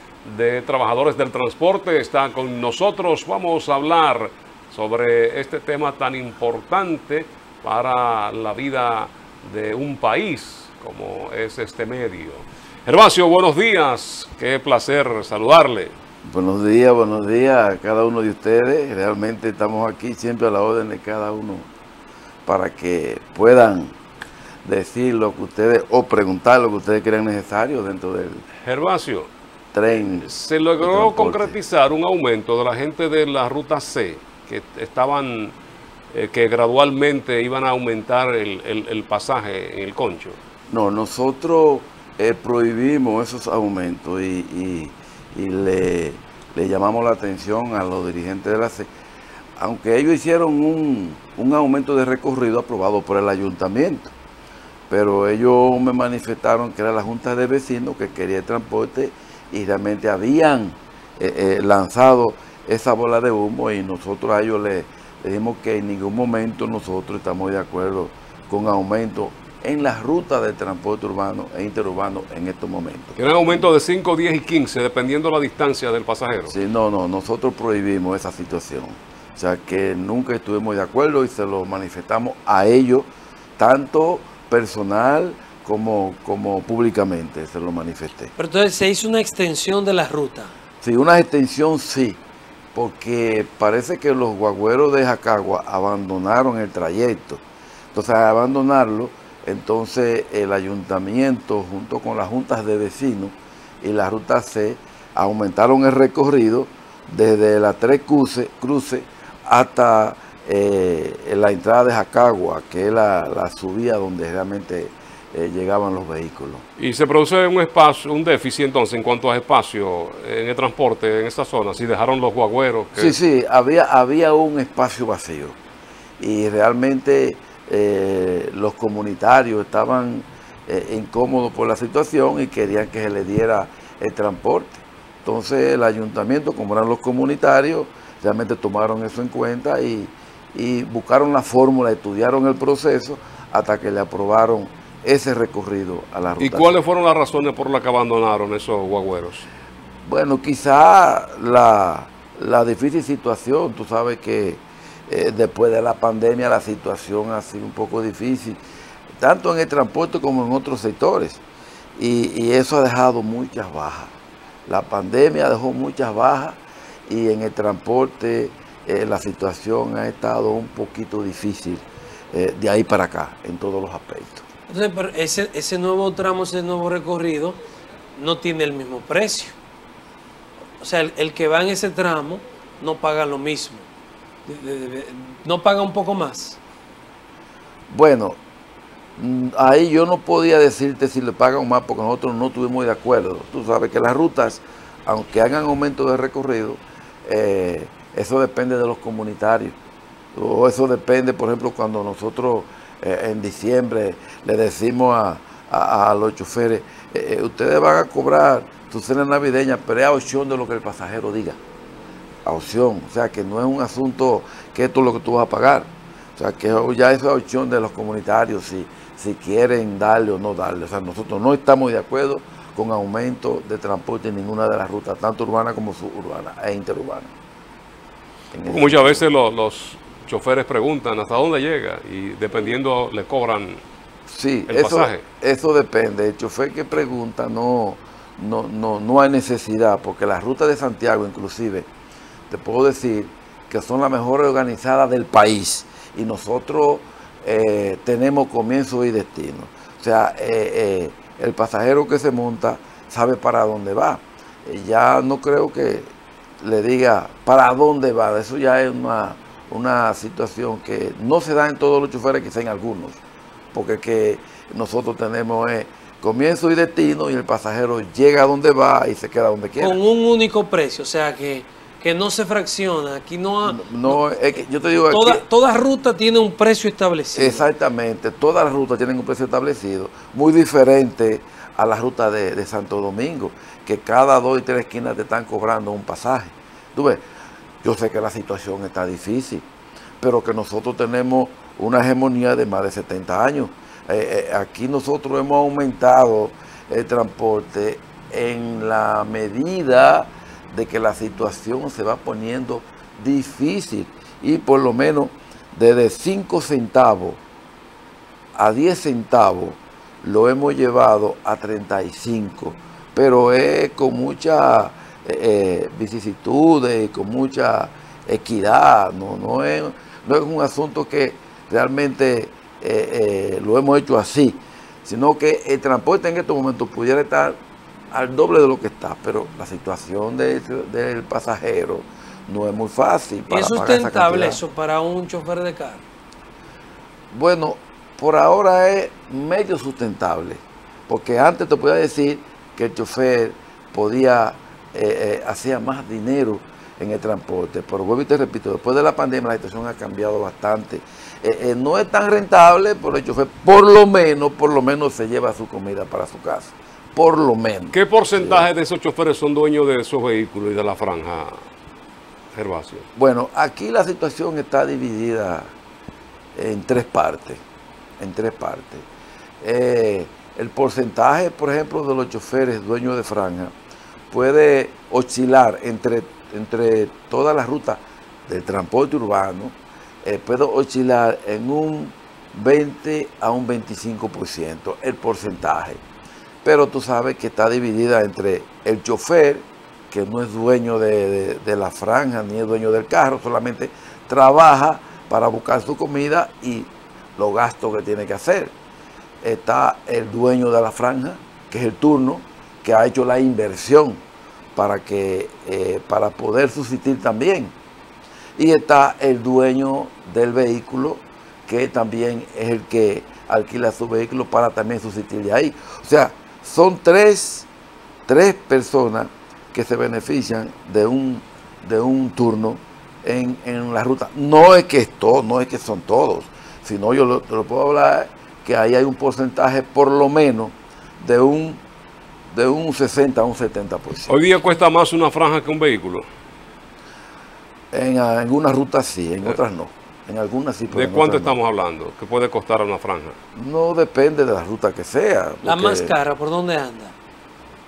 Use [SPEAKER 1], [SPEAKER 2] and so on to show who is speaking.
[SPEAKER 1] de Trabajadores del Transporte está con nosotros. Vamos a hablar sobre este tema tan importante para la vida de un país como es este medio. Gervasio, buenos días. Qué placer saludarle.
[SPEAKER 2] Buenos días, buenos días a cada uno de ustedes. Realmente estamos aquí siempre a la orden de cada uno para que puedan decir lo que ustedes o preguntar lo que ustedes crean necesario dentro del
[SPEAKER 1] Gervasio,
[SPEAKER 2] tren.
[SPEAKER 1] Se logró concretizar un aumento de la gente de la ruta C que estaban, eh, que gradualmente iban a aumentar el, pasaje en el concho.
[SPEAKER 2] No, nosotros eh, prohibimos esos aumentos y y le, llamamos la atención a los dirigentes de la C, aunque ellos hicieron un, aumento de recorrido aprobado por el ayuntamiento, pero ellos me manifestaron que era la Junta de Vecinos que quería el transporte y realmente habían eh, eh, lanzado esa bola de humo y nosotros a ellos le, le dijimos que en ningún momento nosotros estamos de acuerdo con aumento en las rutas de transporte urbano e interurbano en estos momentos.
[SPEAKER 1] Tienen aumento de 5, 10 y 15, dependiendo la distancia del pasajero.
[SPEAKER 2] Sí, no, no, nosotros prohibimos esa situación. O sea que nunca estuvimos de acuerdo y se lo manifestamos a ellos, tanto personal como, como públicamente se lo manifesté.
[SPEAKER 3] Pero entonces se hizo una extensión de la ruta.
[SPEAKER 2] Sí, una extensión sí, porque parece que los guagüeros de Jacagua abandonaron el trayecto. Entonces, al abandonarlo, entonces el ayuntamiento junto con las juntas de vecinos y la ruta C aumentaron el recorrido desde la tres cruces, hasta eh, la entrada de Jacagua, que es la, subida donde realmente eh, llegaban los vehículos.
[SPEAKER 1] ¿Y se produce un espacio, un déficit entonces en cuanto a espacio en el transporte en esta zona? Si dejaron los guagüeros.
[SPEAKER 2] Sí, sí, había, había un espacio vacío y realmente eh, los comunitarios estaban eh, incómodos por la situación y querían que se les diera el transporte. Entonces el ayuntamiento, como eran los comunitarios, realmente tomaron eso en cuenta y, buscaron la fórmula, estudiaron el proceso hasta que le aprobaron ese recorrido a la ruta.
[SPEAKER 1] ¿Y cuáles fueron las razones por las que abandonaron esos guagüeros?
[SPEAKER 2] Bueno, quizá la, la difícil situación, tú sabes que eh, después de la pandemia la situación ha sido un poco difícil, tanto en el transporte como en otros sectores. Y, eso ha dejado muchas bajas. La pandemia dejó muchas bajas y en el transporte eh, la situación ha estado un poquito difícil eh, de ahí para acá, en todos los aspectos.
[SPEAKER 3] Entonces, ese, nuevo tramo, ese nuevo recorrido, no tiene el mismo precio. O sea, el que va en ese tramo no paga lo mismo. ¿No paga un poco más?
[SPEAKER 2] Bueno, mm, ahí yo no podía decirte si le pagan más porque nosotros no estuvimos de acuerdo. Tú sabes que las rutas, aunque hagan aumento de recorrido, eh, eso depende de los comunitarios. O eso depende, por ejemplo, cuando nosotros eh, en diciembre le decimos a, los choferes, eh, ustedes van a cobrar tu cena navideña, pero es a opción de lo que el pasajero diga a opción. O sea, que no es un asunto que esto es lo que tú vas a pagar. O sea, que ya es la opción de los comunitarios si, si quieren darle o no darle. O sea, nosotros no estamos de acuerdo con aumento de transporte en ninguna de las rutas, tanto urbana como suburbana e interurbana.
[SPEAKER 1] Muchas veces los, choferes preguntan hasta dónde llega y dependiendo le cobran
[SPEAKER 2] sí, el eso, pasaje. Eso depende. El chofer que pregunta no, no, no, no hay necesidad, porque las rutas de Santiago inclusive te puedo decir que son las mejores organizadas del país y nosotros eh, tenemos comienzo y destino. O sea, eh, eh, el pasajero que se monta sabe para dónde va. ya no creo que le diga para dónde va. Eso ya es una, una situación que no se da en todos los choferes, quizá en algunos. Porque que nosotros tenemos comienzo y destino y el pasajero llega a donde va y se queda donde quiera.
[SPEAKER 3] Con un único precio, o sea que que no se fracciona. Aquí no,
[SPEAKER 2] no, es que yo te digo
[SPEAKER 3] toda, toda ruta tiene un precio establecido.
[SPEAKER 2] Exactamente, todas las rutas tienen un precio establecido, muy diferente a la ruta de, de Santo Domingo, que cada dos y tres esquinas te están cobrando un pasaje. Tú ves, Yo sé que la situación está difícil, pero que nosotros tenemos una hegemonía de más de 70 años. Eh, eh, aquí nosotros hemos aumentado el transporte en la medida de que la situación se va poniendo difícil y por lo menos desde 5 centavos a 10 centavos lo hemos llevado a 35, pero es con mucha eh, vicisitudes, con mucha equidad, no, no, es, no es un asunto que realmente eh, eh, lo hemos hecho así, sino que el transporte en estos momentos pudiera estar al doble de lo que está, pero la situación del pasajero no es muy fácil.
[SPEAKER 3] ¿Es sustentable eso para un chofer de carro?
[SPEAKER 2] Bueno, por ahora es medio sustentable, porque antes te podía decir que el chofer podía eh, eh, hacer más dinero en el transporte, pero vuelvo y te repito, después de la pandemia la situación ha cambiado bastante. Eh, no es tan rentable, pero el chofer por lo menos, por lo menos se lleva su comida para su casa, por lo menos.
[SPEAKER 1] ¿Qué porcentaje de esos choferes son dueños de esos vehículos y de la franja, Gervasio?
[SPEAKER 2] Bueno, aquí la situación está dividida en tres partes en tres partes. Eh, el porcentaje, por ejemplo, de los choferes dueños de franja puede oscilar entre, entre todas las rutas del transporte urbano, eh, puede oscilar en un 20 a un 25% el porcentaje. Pero tú sabes que está dividida entre el chofer, que no es dueño de la franja ni es dueño del carro, solamente trabaja para buscar su comida y los gastos que tiene que hacer. Está el dueño de la franja, que es el turno, que ha hecho la inversión para, que, eh, para poder subsistir también. Y está el dueño del vehículo, que también es el que alquila su vehículo para también subsistir de ahí. O sea, son tres, tres personas que se benefician de un, de un turno en, en la ruta. No es que es todo, no es que son todos, si no, yo te lo puedo hablar que ahí hay un porcentaje por lo menos de un, de un 60 a un 70%.
[SPEAKER 1] ¿Hoy día cuesta más una franja que un vehículo?
[SPEAKER 2] En algunas rutas sí, en otras no. En algunas sí.
[SPEAKER 1] ¿De cuánto estamos hablando? ¿Qué puede costar una franja?
[SPEAKER 2] No depende de la ruta que sea.
[SPEAKER 3] ¿La más cara por dónde anda?